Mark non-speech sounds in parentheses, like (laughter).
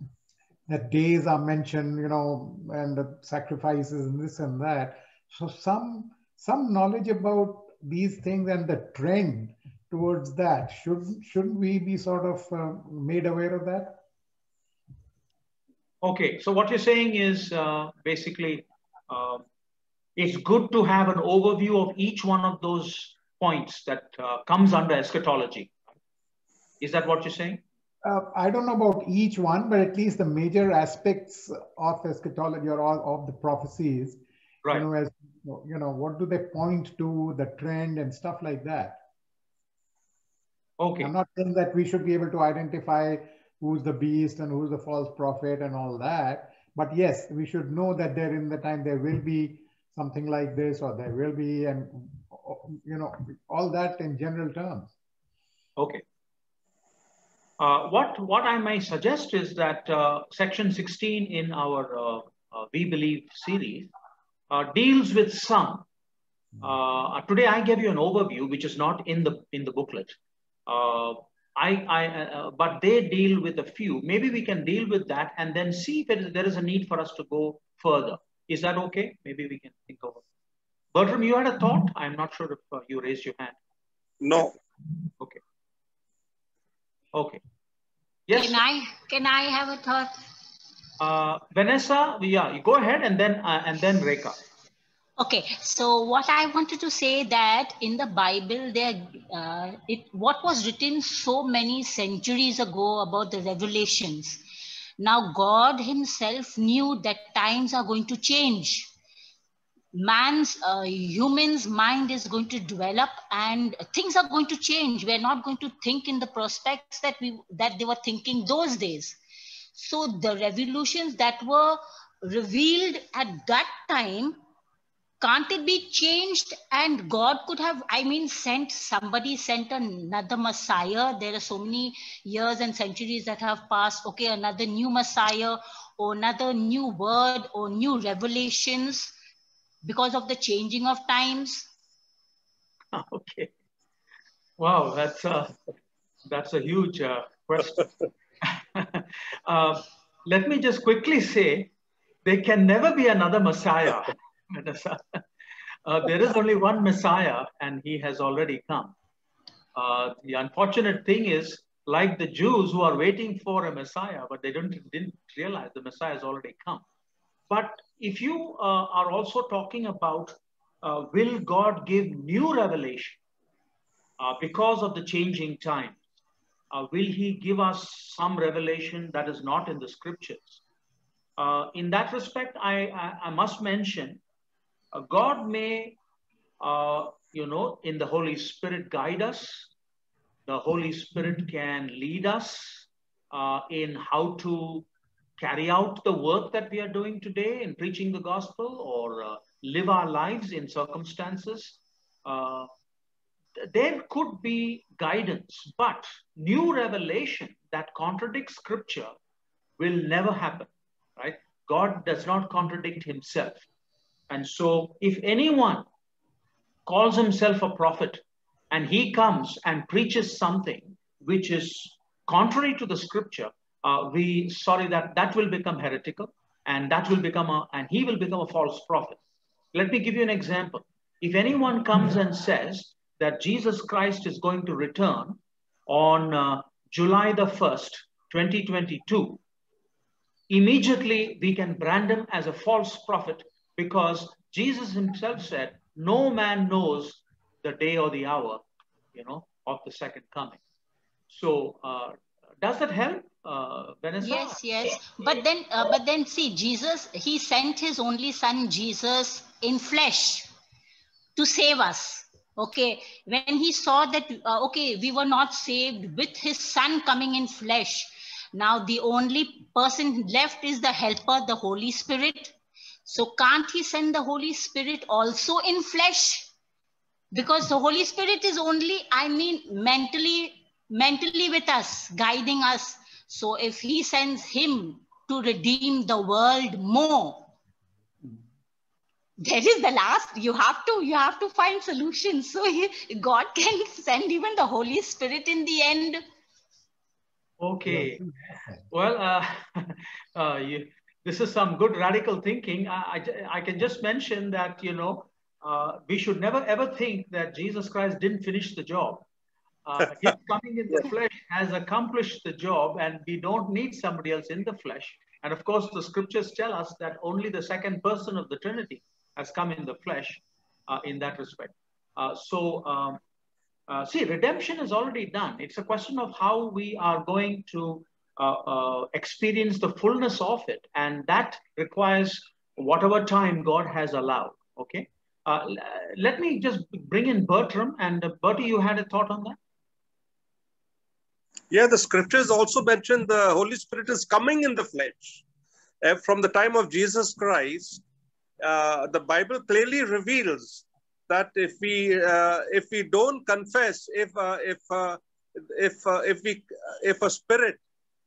the days are mentioned, you know, and the sacrifices and this and that so some, some knowledge about these things and the trend towards that, should, shouldn't we be sort of uh, made aware of that? Okay, so what you're saying is uh, basically uh, it's good to have an overview of each one of those points that uh, comes under eschatology. Is that what you're saying? Uh, I don't know about each one, but at least the major aspects of eschatology or all of the prophecies right. you know, as you know, what do they point to, the trend and stuff like that. Okay. I'm not saying that we should be able to identify who's the beast and who's the false prophet and all that. But yes, we should know that there in the time there will be something like this or there will be, and you know, all that in general terms. Okay. Uh, what what I may suggest is that uh, section 16 in our uh, uh We Believe series uh, deals with some. Uh, today I gave you an overview, which is not in the in the booklet. I, I but they deal with a few. Maybe we can deal with that and then see if there is a need for us to go further. Is that okay? Maybe we can think of it. Bertram, you had a thought? I'm not sure if uh, you raised your hand. No. Okay. Okay. Yes. Can I can I have a thought? Uh, Vanessa, yeah, you go ahead and then uh, and then Rekha. Okay, so what I wanted to say that in the Bible, there, uh, it what was written so many centuries ago about the revelations. Now God Himself knew that times are going to change. Man's uh, human's mind is going to develop, and things are going to change. We're not going to think in the prospects that we that they were thinking those days so the revolutions that were revealed at that time, can't it be changed? And God could have, I mean, sent somebody, sent another Messiah. There are so many years and centuries that have passed. Okay, another new Messiah or another new word or new revelations because of the changing of times. (laughs) Okay. Wow, that's a, that's a huge uh, question. (laughs) uh, let me just quickly say, there can never be another Messiah. Uh, there is only one Messiah, and he has already come. Uh, the unfortunate thing is, like the Jews who are waiting for a Messiah, but they don't, didn't realize the Messiah has already come. But if you uh, are also talking about uh, will God give new revelation uh, because of the changing time? uh, will he give us some revelation that is not in the scriptures? Uh, in that respect, I, I, I must mention uh, God may, uh, you know, in the Holy Spirit guide us. The Holy Spirit can lead us uh, in how to carry out the work that we are doing today in preaching the gospel or uh, live our lives in circumstances there could be guidance, but new revelation that contradicts scripture will never happen, right? God does not contradict himself. And so if anyone calls himself a prophet and he comes and preaches something which is contrary to the scripture, uh, we sorry that that will become heretical and that will become a and he will become a false prophet. Let me give you an example. If anyone comes and says that Jesus Christ is going to return on uh, July the 1st, 2022, immediately we can brand him as a false prophet because Jesus himself said, no man knows the day or the hour, you know, of the second coming. So uh, does that help, uh? Yes, yes. But then, uh, but then, see, Jesus, he sent his only son, Jesus, in flesh, to save us. Okay, when he saw that, uh, okay, we were not saved with his son coming in flesh. Now the only person left is the helper, the Holy Spirit. So can't he send the Holy Spirit also in flesh? Because the Holy Spirit is only, I mean, mentally, mentally with us, guiding us. So if he sends him to redeem the world more, there is the last you have to you have to find solutions so he, god can send even the holy spirit in the end Okay. Well, uh, (laughs) uh, you, this is some good radical thinking. I, I, I can just mention that, you know, uh, we should never ever think that Jesus Christ didn't finish the job. Uh, (laughs) his coming in the flesh has accomplished the job, and we don't need somebody else in the flesh. And of course, the scriptures tell us that only the second person of the Trinity has come in the flesh uh, in that respect. Uh, so, um, uh, see, redemption is already done. It's a question of how we are going to experience the fullness of it. And that requires whatever time God has allowed. Okay. Uh, let me just bring in Bertram. And uh, Bertie, you had a thought on that? Yeah, the scriptures also mention the Holy Spirit is coming in the flesh. Uh, from the time of Jesus Christ, uh, the Bible clearly reveals that if we uh, if we don't confess, if uh, if uh, if uh, if we if a spirit uh, uh,